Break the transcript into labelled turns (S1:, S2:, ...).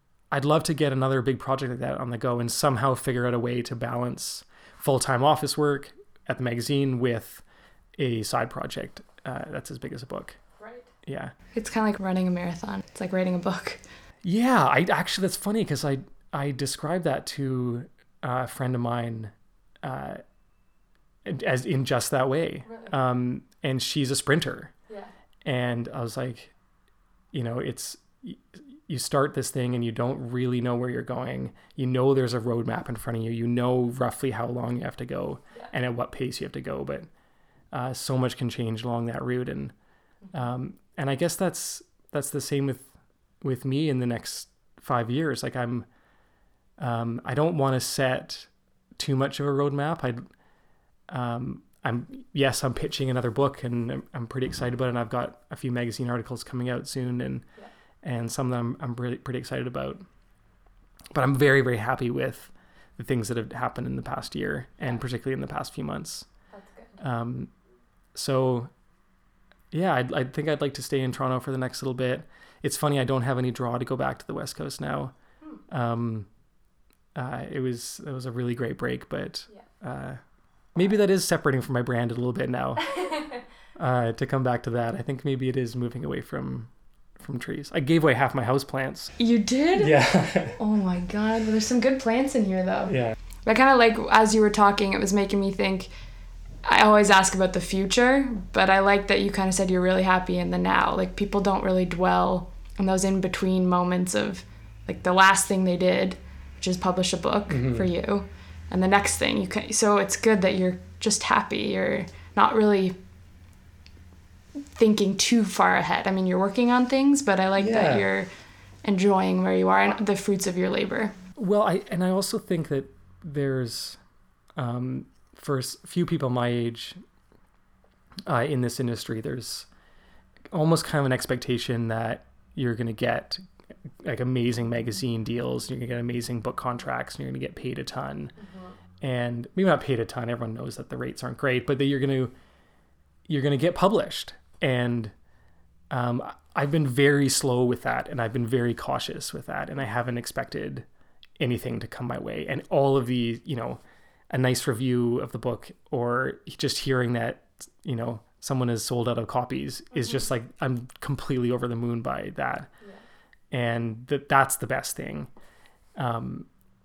S1: I'd love to get another big project like that on the go and somehow figure out a way to balance full-time office work at the magazine with a side project uh, that's as big as a book. Yeah.
S2: It's kind of like running a marathon. It's like writing a book.
S1: Yeah, I actually that's funny because I I described that to a friend of mine uh, as in just that way. Um, and she's a sprinter.
S2: Yeah.
S1: and I was like, you know, it's you start this thing and you don't really know where you're going. You know, there's a roadmap in front of you. You know roughly how long you have to go and at what pace you have to go, but uh, so much can change along that route. And um, and I guess that's that's the same with with me in the next five years. Like I'm, um, I don't want to set too much of a roadmap. I um, I'm yes, I'm pitching another book, and I'm, I'm pretty excited about it. And I've got a few magazine articles coming out soon, and and some that I'm I'm pretty pretty excited about. But I'm very very happy with the things that have happened in the past year, and particularly in the past few months.
S2: That's good.
S1: Um, so yeah, I'd, I think I'd like to stay in Toronto for the next little bit. It's funny, I don't have any draw to go back to the West Coast now. Um, uh, it was it was a really great break, but uh, maybe that is separating from my brand a little bit now. uh, to come back to that, I think maybe it is moving away from from trees. I gave away half my house plants.
S2: You did?
S1: Yeah,
S2: Oh my god. well, There's some good plants in here though.
S1: yeah,
S2: I kind of like as you were talking, it was making me think. I always ask about the future, but I like that you kind of said you're really happy in the now. Like people don't really dwell on those in between moments of like the last thing they did, which is publish a book for you, and the next thing you can. So it's good that you're just happy. You're not really thinking too far ahead. I mean, you're working on things, but I like
S1: Yeah.
S2: that you're enjoying where you are and the fruits of your labor.
S1: Well, I and I also think that there's um, for few people my age uh, in this industry, there's almost kind of an expectation that you're going to get like amazing magazine deals, you're going to get amazing book contracts, and you're going to get paid a ton. And maybe not paid a ton. Everyone knows that the rates aren't great, but that you're going to you're going to get published. And um, I've been very slow with that, and I've been very cautious with that, and I haven't expected anything to come my way. And all of the, you know, a nice review of the book, or just hearing that, you know, someone has sold out of copies is just like I'm completely over the moon by that, and that that's the best thing. Um,